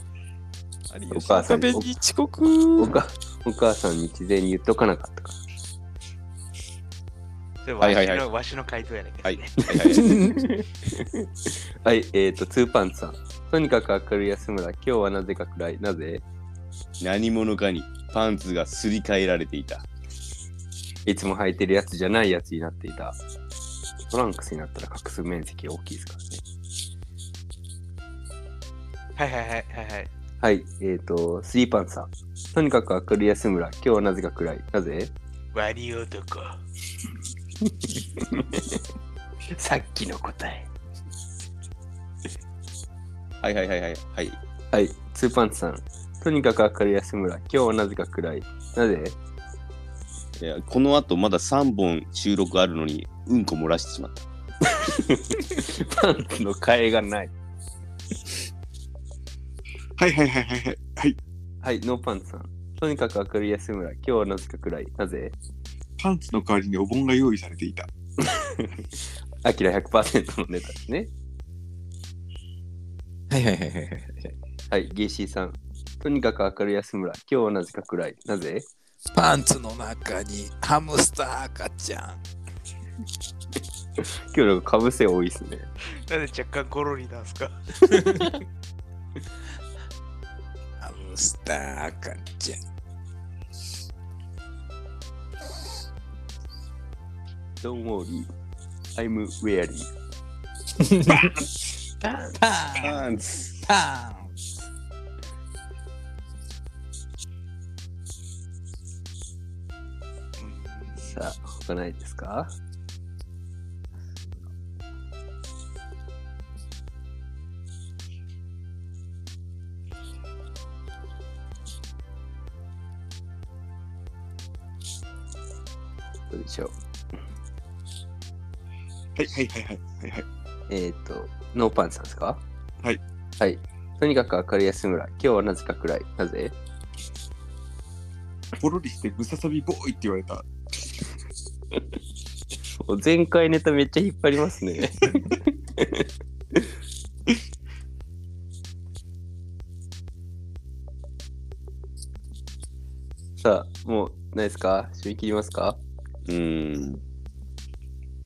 おお母さんに壁に遅お刻かお母さんに事前に言っとかなか ったか。それはいはいはいわしのわしの回答やねんけどはい。ねはいはいはい はい、えっ、ー、と、ツーパンツさん。とにかく明るい安村、今日はなぜか暗い。なぜ何者かにパンツがすり替えられていた。いつも履いてるやつじゃないやつになっていた。トランクスになったら隠す面積が大きいですからね。はいはいはいはいはいはい、えっ、ー、と、スリーパンツさん。とにかく明るい安村、今日はなぜか暗い。なぜ悪い 男さっきの答え。はいはいはいはいはい。はい、ツーパンツさん。とにかく明るい安村、今日はなぜか暗い。なぜいやこの後まだ3本収録あるのにうんこ漏らしてしまった。パンツの替えがない。はいはいはいはいはい。はい、ノーパンツさん。とにかく明るい安村、今日はなぜか暗い。なぜパンツの代わりにお盆が用意されていた。アキラ100%のネタですね。はいはいはいはいはい。はい、ゲイシーさん。とにかく明るい安村、今日はなぜか暗い。なぜパンツの中にハムスター赤ちゃん。 今日のかぶせ多いですね。なんで若干ゴロリなんすかハムスター赤ちゃん。 Don't worry, I'm weary. パンツさあ、他ないですかどうでしょうはいはいはいはいはいはい。えっ、ー、と、ノーパンツさんですかはい。はい。とにかく明るい安村、今日はなぜか暗い。なぜポロリしてムササビボーイって言われた。前回ネタめっちゃ引っ張りますね。 さあ、もうないですか締め切りますかうーん。